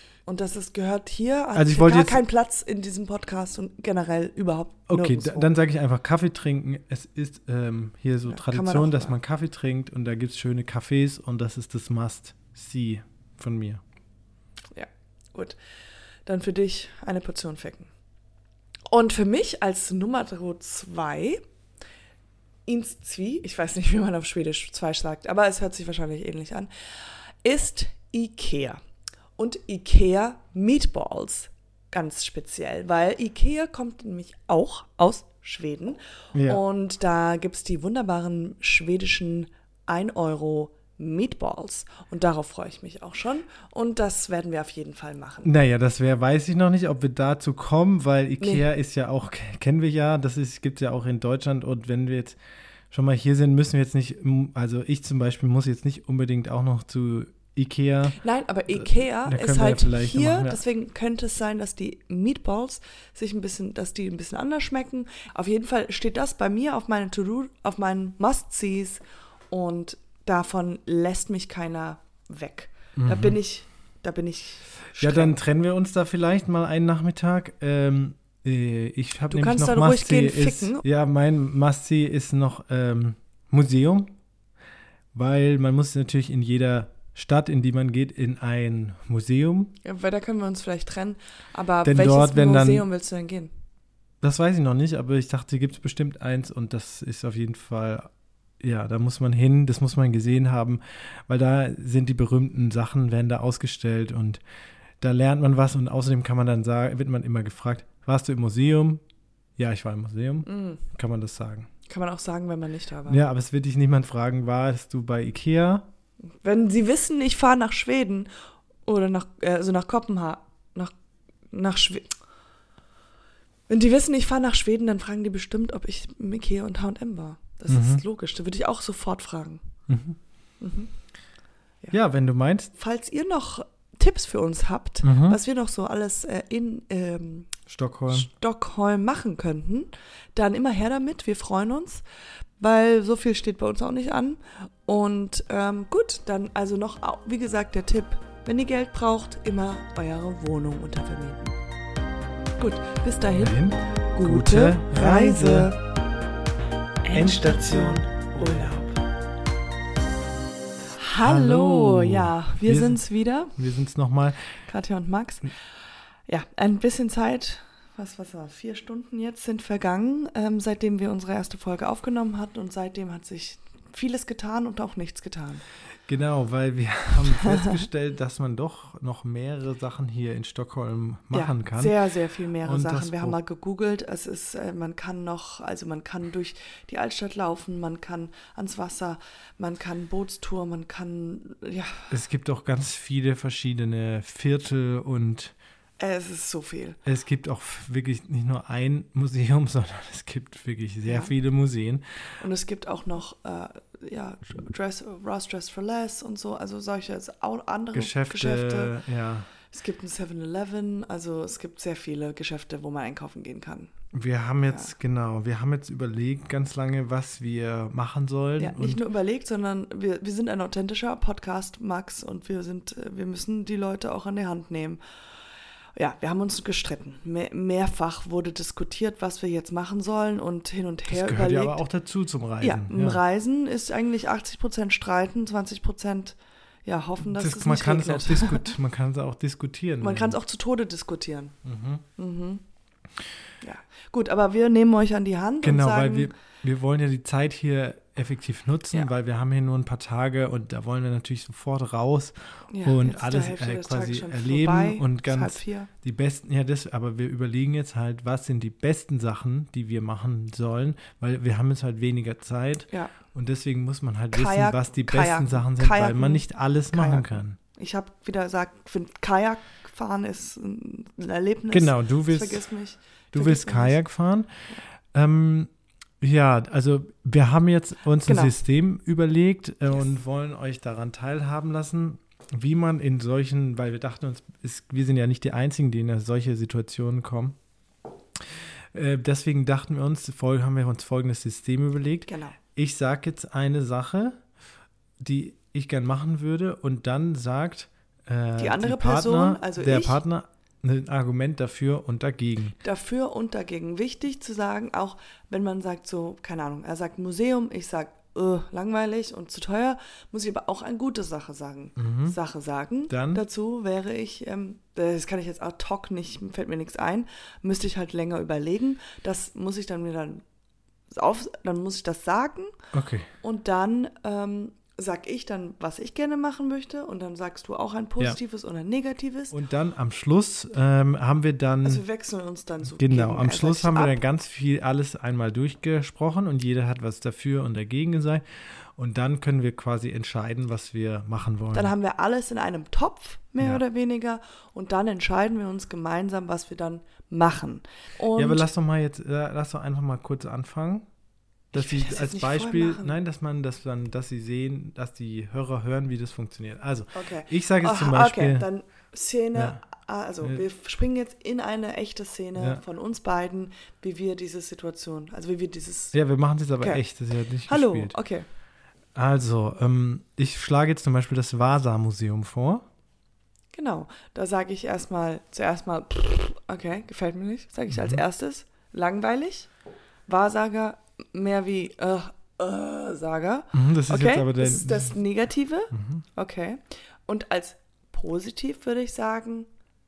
Und das ist, gehört hier, hat Also ich wollte gar jetzt- keinen Platz in diesem Podcast und generell überhaupt Okay, da, nirgendwo. dann sage ich einfach Kaffee trinken. Es ist ähm, hier so Ja, kann man Tradition, auch dass machen. man Kaffee trinkt und da gibt es schöne Cafés und das ist das Must-See von mir. Gut. Dann für dich eine Portion Ficken. Und für mich als Nummer 2 ins Zwie, ich weiß nicht, wie man auf Schwedisch zwei sagt, aber es hört sich wahrscheinlich ähnlich an, ist Ikea. Und Ikea Meatballs ganz speziell, weil Ikea kommt nämlich auch aus Schweden. Ja. Und da gibt es die wunderbaren schwedischen 1 Euro Meatballs. Und darauf freue ich mich auch schon. Und das werden wir auf jeden Fall machen. Naja, das wäre, weiß ich noch nicht, ob wir dazu kommen, weil Ikea ist ja auch, kennen wir ja, das gibt es ja auch in Deutschland und wenn wir jetzt schon mal hier sind, müssen wir jetzt nicht, mm, also ich zum Beispiel muss jetzt nicht unbedingt auch noch zu Ikea. Nein, aber Ikea Äh, da können wir ist ja halt vielleicht hier, machen, ja. deswegen könnte es sein, dass die Meatballs sich ein bisschen, dass die ein bisschen anders schmecken. Auf jeden Fall steht das bei mir auf meinen To-Do, auf meinen Must-Sees und davon lässt mich keiner weg. Da bin ich, da bin ich. Mhm. Ja, dann streng. trennen wir uns da vielleicht mal einen Nachmittag. Ähm, äh, ich habe Du nämlich kannst noch dann ruhig Masti gehen ist, ficken. Ja, mein Masti ist noch ähm, Museum, weil man muss natürlich in jeder Stadt, in die man geht, in ein Museum. Ja, weil da können wir uns vielleicht trennen. Aber Denn welches dort, wenn dann- Museum willst du denn gehen? Das weiß ich noch nicht, aber ich dachte, gibt es bestimmt eins und das ist auf jeden Fall, ja, da muss man hin, das muss man gesehen haben, weil da sind die berühmten Sachen, werden da ausgestellt und da lernt man was und außerdem kann man dann sagen, wird man immer gefragt, warst du im Museum? Ja, ich war im Museum, Mhm. kann man das sagen. Kann man auch sagen, wenn man nicht da war. Ja, aber es wird dich niemand fragen, warst du bei Ikea? Wenn sie wissen, ich fahre nach Schweden oder nach, äh, also nach Kopenhagen, nach, nach Schweden. Wenn die wissen, ich fahre nach Schweden, dann fragen die bestimmt, ob ich im Ikea und H&M war. Das Mhm. ist logisch, da würde ich auch sofort fragen. Ja, wenn du meinst, Falls ihr noch Tipps für uns habt, Mhm. was wir noch so alles äh, in ähm, Stockholm. Stockholm machen könnten, dann immer her damit. Wir freuen uns, weil so viel steht bei uns auch nicht an. Und ähm, gut, dann also noch, au- wie gesagt, der Tipp, wenn ihr Geld braucht, immer eure Wohnung untervermieten. Gut, bis dahin, Dahin. gute, gute Reise. Reise. Endstation Urlaub. Hallo, Hallo. ja, wir, Wir sind's wieder, Wir sind es nochmal. Katja und Max. Hm. Ja, ein bisschen Zeit, was, was war, vier Stunden jetzt sind vergangen, ähm, seitdem wir unsere erste Folge aufgenommen hatten und seitdem hat sich vieles getan und auch nichts getan. Genau, weil wir haben festgestellt, dass man doch noch mehrere Sachen hier in Stockholm machen ja, kann. Sehr, sehr viel mehrere Und Sachen. das Wir haben Pro- mal gegoogelt. Es ist, äh, man kann noch, also man kann durch die Altstadt laufen, man kann ans Wasser, man kann Bootstour, man kann, ja, Es gibt auch ganz viele verschiedene Viertel und es ist so viel. es gibt auch wirklich nicht nur ein Museum, sondern es gibt wirklich sehr Ja. viele Museen. Und es gibt auch noch äh, ja, Dress, Ross Dress for Less und so, also solche also auch andere Geschäfte, Geschäfte. ja. Es gibt ein 7-Eleven, also es gibt sehr viele Geschäfte, wo man einkaufen gehen kann. Wir haben jetzt, genau, wir haben jetzt überlegt ganz lange, was wir machen sollen. Ja, nicht nur überlegt, sondern wir, wir sind ein authentischer Podcast, Max, und wir sind, äh, wir müssen die Leute auch an die Hand nehmen. Ja, wir haben uns gestritten. Mehr, mehrfach wurde diskutiert, was wir jetzt machen sollen und hin und her das gehört überlegt. ja aber auch dazu zum Reisen. ja, im Reisen ist eigentlich 80% streiten, 20% ja, hoffen, dass Das, es man, nicht kann es auch regnet. diskut, man kann es auch diskutieren. Man kann es auch zu Tode diskutieren. Mhm. Ja. Gut, aber wir nehmen euch an die Hand Genau, und sagen, weil wir, wir wollen ja die Zeit hier effektiv nutzen, Ja. weil wir haben hier nur ein paar Tage und da wollen wir natürlich sofort raus ja, jetzt und ist alles der Hälfte äh, des Tages quasi schon erleben vorbei, und ist halb ganz vier. die besten, ja das, aber wir überlegen jetzt halt, was sind die besten Sachen, die wir machen sollen, weil wir haben jetzt halt weniger Zeit Ja. und deswegen muss man halt Kajak- wissen, was die Kajaken- besten Sachen sind, weil Kajaken- man nicht alles machen Kajaken. kann. Ich habe wieder gesagt, ich finde Kajakfahren ist ein Erlebnis. Genau, du Das willst vergiss mich. Du Vergiss willst mich nicht. Kajak fahren? Ähm, ja, also wir haben jetzt uns Genau. ein System überlegt äh, Yes. und wollen euch daran teilhaben lassen, wie man in solchen, weil wir dachten uns, ist, wir sind ja nicht die Einzigen, die in solche Situationen kommen. Äh, deswegen dachten wir uns, fol- haben wir uns folgendes System überlegt. Genau. Ich sage jetzt eine Sache, die ich gern machen würde, und dann sagt äh, Die andere Person, also der ich- Partner, ein Argument dafür und dagegen. Dafür und dagegen. Wichtig zu sagen, auch wenn man sagt so, keine Ahnung, er sagt Museum, ich sag äh, langweilig und zu teuer, muss ich aber auch eine gute Sache sagen. Sache sagen. Mhm. Dann? Dazu wäre ich, ähm, das kann ich jetzt ad hoc nicht, fällt mir nichts ein, müsste ich halt länger überlegen. Das muss ich dann mir dann auf, dann muss ich das sagen Okay. Und dann ähm, sag ich dann, was ich gerne machen möchte. Und dann sagst du auch ein positives und ein negatives. Und dann am Schluss ähm, haben wir dann, also wir wechseln uns dann so. genau, gegen- am also Schluss ich haben wir ab. dann ganz viel alles einmal durchgesprochen und jeder hat was dafür und dagegen gesagt. Und dann können wir quasi entscheiden, was wir machen wollen. Dann haben wir alles in einem Topf, mehr Ja. oder weniger. Und dann entscheiden wir uns gemeinsam, was wir dann machen. Und ja, aber lass doch mal jetzt, äh, lass doch einfach mal kurz anfangen. Dass will sie das jetzt als nicht voll Beispiel, machen. nein, dass man das dann, dass sie sehen, dass die Hörer hören, wie das funktioniert. Also, Okay. ich sage jetzt Ah, zum Beispiel, Okay, dann Szene. Ja. ah, Also, Ja. wir springen jetzt in eine echte Szene Ja. von uns beiden, wie wir diese Situation, also wie wir dieses. ja, wir machen es jetzt aber Okay. echt, das ist ja nicht Hallo, gespielt. okay. Also, ähm, ich schlage jetzt zum Beispiel das Vasa-Museum vor. Genau, da sage ich erstmal, zuerst mal, pff, okay, gefällt mir nicht, sage ich Mhm. als erstes, langweilig, Wahrsager mehr wie äh, äh, Sager. Mhm, Das ist Okay, jetzt aber der, Mhm. das ist das Negative, okay. Und als positiv würde ich sagen,